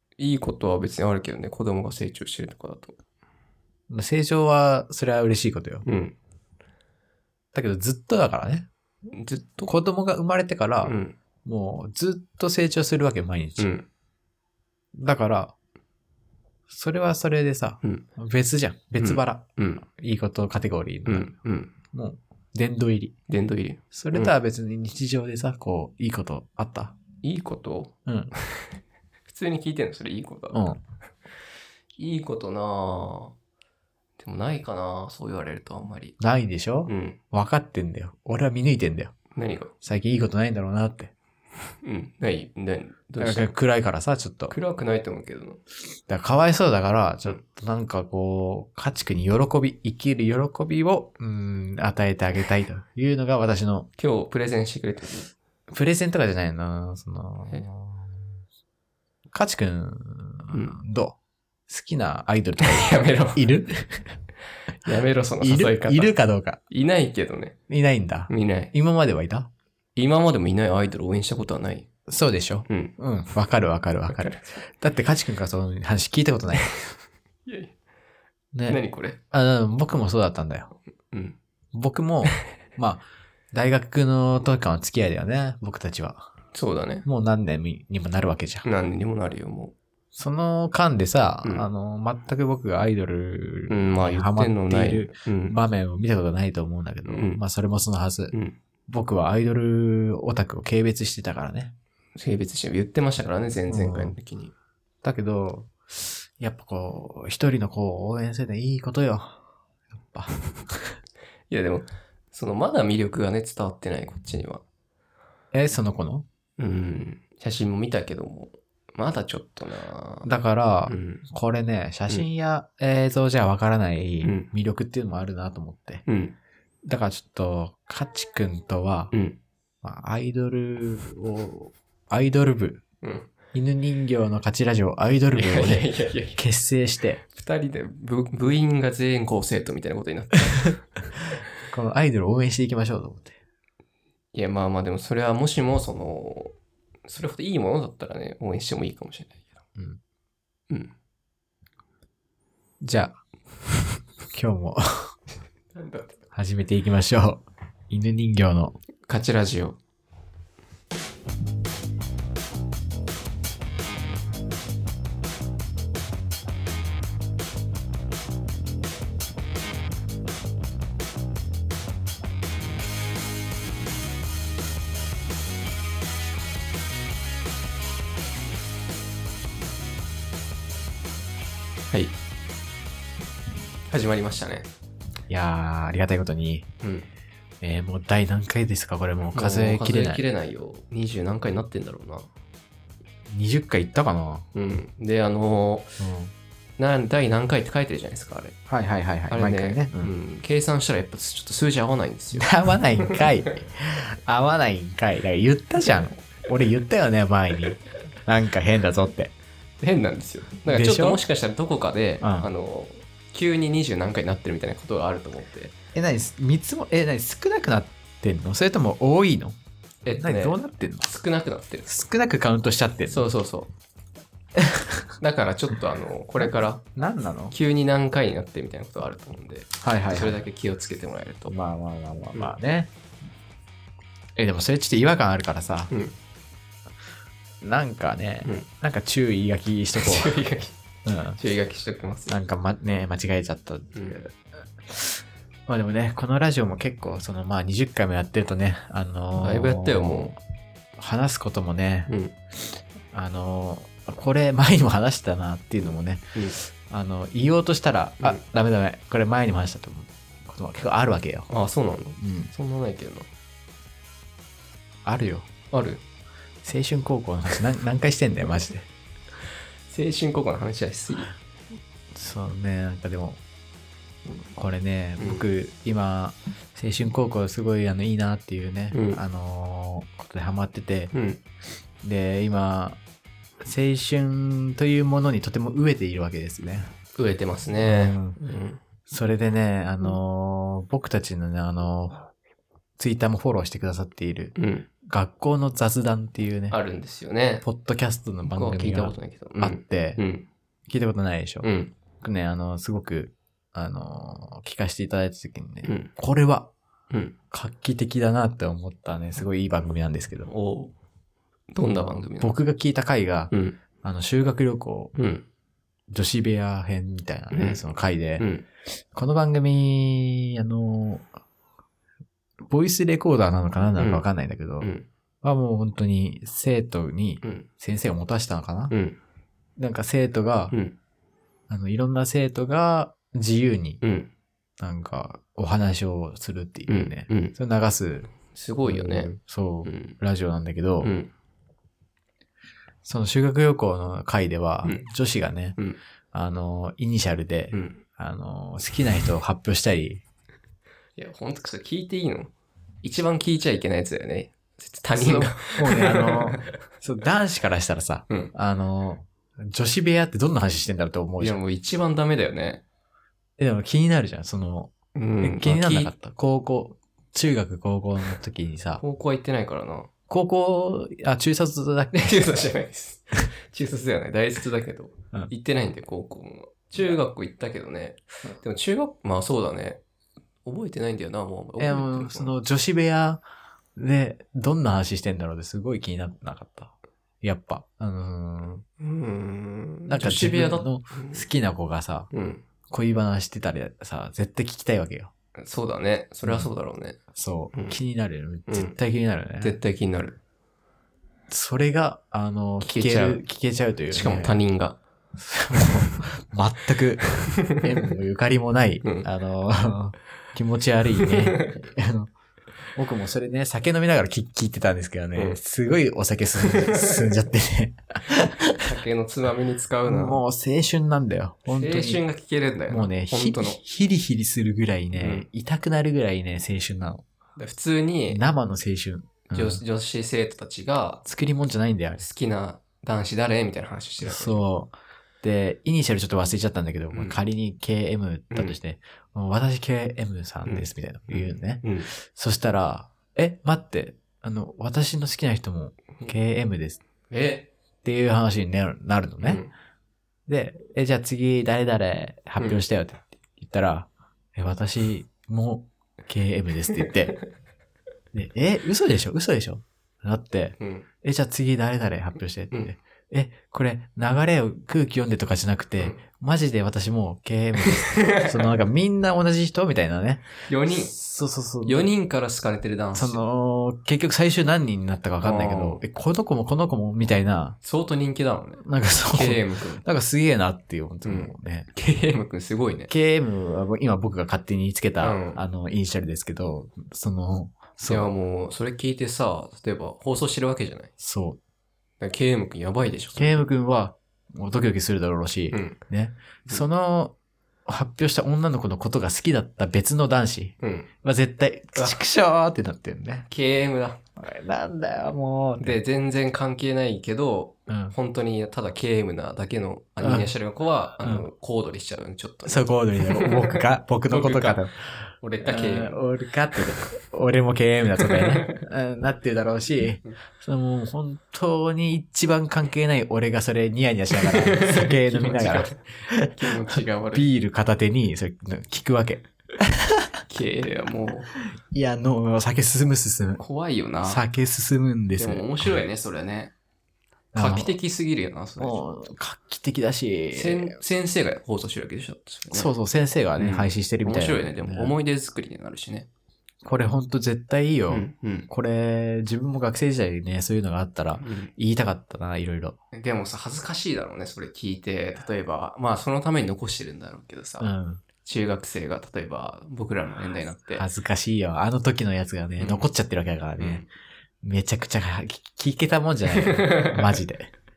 いいことは別にあるけどね、子供が成長してるとかだと。成長は、それは嬉しいことよ。うん。だけどずっとだからね。ずっと、子供が生まれてから、うん。もうずっと成長するわけ、毎う日。ん。だから、それはそれでさ、うん。別じゃん。別腹。うん。いいことカテゴリーうの、ん。うん。もう、殿堂入り。殿堂入り。それとは別に日常でさ、こう、いいことあったいいことうん。 普通に聞いてんのそれいいことうだ、ん。いいことなぁ。でもないかなぁ。そう言われるとあんまり。ないでしょうん。分かってんだよ。俺は見抜いてんだよ。何が最近いいことないんだろうなって。うん。ない。ない。どだうしかたら暗いからさ、ちょっと。暗くないと思うけどな。だからかわいそうだから、ちょっとなんかこう、家畜に喜び、生きる喜びを、うーん、与えてあげたいというのが私の、今日プレゼンしてくれてる。プレゼンとかじゃないな、そのえ、家畜、んどう好きなアイドルとかやめろ。いるやめろ、そのい誘いる方。いるかどうか。いないけどね。いないんだ。いない。今まではいた今までもいないアイドル応援したことはない。そうでしょうん。うん、わかるわかるわかる。。だって、家畜からその話聞いたことない。いやいや。ね。何これあうん僕もそうだったんだよ。うん。僕 も、まあ、大学のとかの付き合いだよね、僕たちは。そうだね。もう何年にもなるわけじゃん。何にもなるよ、もその間でさ、うんあの、全く僕がアイドう。うん、ルまあ言ってんのなハマっていいる。うん。場面を見たことないと思うんだけど、うんまあそれもそのはず。うん。僕はアイドルオタクを軽蔑してたからね。性別して言ってましたからね、前々回の時に。だけど、やっぱこう、一人の子を応援せていいことよ。いや、でも、そのまだ魅力がね、伝わってない、こっちには。え、その子のうん。写真も見たけども、まだちょっとなだから、うん。これね、写真や映像じゃわからないうん魅力っていうのもあるなと思って。うん。だからちょっと、カチ君とは、うん。まあ、アイドルを、アイドル部、うん。犬人形の勝ちラジオアイドルい部をやいやね、いやいや、結成して、二人で部部員が全員高生徒みたいなことになって。このアイドルを応援していきましょうと思って。いや、まあまあ、でもそれはもしも、その、それほどいいものだったらね、応援してもいいかもしれないけど。うん。うん。 じゃあ、今日もなんだって。始めていきましょう。犬人形の、カチラジオ。はい。始まりましたね。いやー、ありがたいことに。うん。えー、もう第何回ですかこれもう数えきれもうな数えきい。れないよ。20何回になってんだろうな。 20回いったかな、うん。で、あのうん、ーな、第何回って書いてるじゃないですか、あれ。はいはいはいはい。あれ毎回ね。ううんん、計算したらやっぱちょっと数字合わないんですよ。合わないんかい。合わないんかい。だから言ったじゃん。俺言ったよね、前に。なんか変だぞって。変なんですよ。だからちょっでしとょもしかしたらどこかで、うんあのー急に20何回になってるみたいなことがあると思って。え、何三つも、え、何少なくなってんのそれとも多いのえっと何ね、どうなってんの少なくなってる。少なくカウントしちゃってんのそうそうそう。 だからちょっとあの、これから何なの急に何回になってみたいなことがあると思うんで、はいはい、それはだけ気をつけてもらえるとい。。まあまあまあまあまあね。え、でもそれちょっと違和感あるからさ、うん。なんかね、うんなんか注意書きしとこ注意書き、 う。うん。注意書きしておきます。なんかま、ね、間違えちゃったっていう。うんまあでもね、このラジオも結構、そのまあ20回もやってるとね、あのーだいぶやったよ、も話すこともねう。、うん。あのーこれ前にも話したなっていうのもね、あの、言おうとしたら、うあん、ダメダメ、これ前にも話したと思うことも結構あるわけよ。ああ、そうなのうん。そんなないけどあるよ。な。ある青春高校の話 何何回してんだよマジで青春高校の話はしすぎ。そうねなんかでもこれねうん僕、今青春高校すごいあのいいなっていうね、うんあのーことでハマっててうん。で今青春というものにとても飢えているわけですね植えてますね。ううん。それでねあのー僕たちのねあのツイッター Twitter もフォローしてくださっているうん。学校の雑談っていうねあるんですよね。ポッドキャストの番僕は聞組いたがことないけど。うんあって、うん。聞いたことないでしょ、うん。僕ね、あの、すごく、あの、聞かせていただいた時にね、うんこれはうん。画期的だなって思ったね、すごいいい番組なんですけど、おうどんな番組なの僕が聞いた回が、うん。あの、修学旅行、うん。女子部屋編みたいなね、うんその回で、うん。この番組、あの、ボイスレコーダーなのか何なのかわかんないんだけど、うん。はもう本当に生徒にうん。先生を持たせたのかな、うん。なんか生徒が、うん。あの、いろんな生徒が自由にうん。なんかお話をするっていううね、ん。うん。それ流す。すごいようね。ん。そうう、ん。ラジオなんだけど、うん。その修学旅行の回では、うん女子がね、うん。あの、イニシャルで、うん。あの、好きな人を発表したり、いや、ほんと、それ聞いていいの一番聞いちゃいけないやつだよね。他人が。そのもうね、あの、そう男子からしたらさ、うん。あの、女子部屋ってどんな話してんだろうと思ういじや、ゃん。もう一番ダメだよね。えでも気になるじゃん、その、うえ気にならなかった。高校、中学高校の時にさ、高校は行ってないからな。高校、あ、中卒だっけ 中卒じゃないです。 中卒ではない。大卒だけどうん。行ってないんで、高校も。中学校行ったけどねうん。でも中学、まあそうだね。覚えてないんだよな、もう。え、覚もえてるう、かそ、の女子部屋で、どんな話してんだろうってすごい気になってなかった。やっぱ、あのうーん。なんか女子部屋だ自分のー好きな子がさ、うん。恋話してたりさ、絶対聞きたいわけよ。そうだね。それはそうだろうね。そう、うん気になるよね。うん絶対気になるよね。絶対気になる。それが、あの、聞け聞けちゃうる、聞けちゃうという、ね。しかも 他人が。もう全く、縁もゆかりもない、うんあの、 気持ち悪いね。 あの僕もそれね、酒飲みながら聞聞いてたんですけどね、うんすごいお酒進んで進んじゃってね。酒のつまみに使 うな。もう青春なんだよ。青本当春に。が聞けるんだよな。もうね、本ひ当の。ひりひりするぐらいね、痛くなるぐらいね、青春なの。普通に生の青春。うん女子女子生徒たちが作り物じゃないんだよ、あれ好きな男子誰みたいな話してるわけそう。で、イニシャルちょっと忘れちゃったんだけど、んまあ仮に KM だとして、もう私 KM さんですみたいな、うん言うのね。うん。そしたら、え、待って、あの、私の好きな人も KM ですえっていう話になるなるのね。うんで、え、じゃあ次、誰々発表したよって言ったら、え、私も KM ですって 言って、でえ、嘘でしょ嘘でしょだって、うん。え、じゃあ次、誰々発表してって言って、え、これ流れを空気読んでとかじゃなくて、マジで私もう経営部です。その なんかみんな同じ人みたいなね。 4人、そうそうそう。 4人から好かれてる男そ子。の、結局最終何人になったかわかんないけあーど、え、この子もこの子もみたいな、相当人気だもんね。なんかそう、 KM くん。なんかすげえなって思ってもうね。 KM くんすごいね。 KM は今僕が勝手につけた、うんあの、イニシャルですけど、その、いそやう、もう、それ聞いてさ、例えば放送してるわけじゃない。そう。だから KM くんやばいでしょ。それ KM 君は、もうドキドキするだろうし、うん。ね。うんその、発表した女の子のことが好きだった別の男子うん。は絶対、うわちくしょーってなってるね。 KM だ。おいなんだよ、もう。で、全然関係ないけど、うん。本当にただ KM なだけのアニメーシャルの子は、あうんの、コードにしちゃうのちょっとね。そう、コードリーの僕 が、僕のことかと。俺だけ。うん俺かって、俺も KM だとかね、 うんなってるだろうしうん、そのもう本当に一番関係ない俺がそれニヤニヤしながら、酒飲みながら、 気持ちが悪い。 ビール片手にそれ聞くわけ。 KM はもう、いや、の、酒進む進む。怖いよな。酒進むんでですも面白いね、それね。あの画期的すぎるよな、それ。もう、画期的だし、先先生が放送してるわけでしょ。そうそそう、先生がうんね、配信してるみた面いな。白いね、でも思い出作りになるしね。これ本当絶対いいうよ。ん。うんこれ、自分も学生時代にね、そういうのがあったら、言いたかったな、いろいろ。うんでもさ、恥ずかしいだろうね、それ聞いて。例えば、まあそのために残してるんだろうけどさ、うん。中学生が例えば僕らの年代になって、恥ずかしいよ。あの時のやつがね、うん残っちゃってるわけだからうねん。めちゃくちゃ聞聞けたもんじゃない よマジで。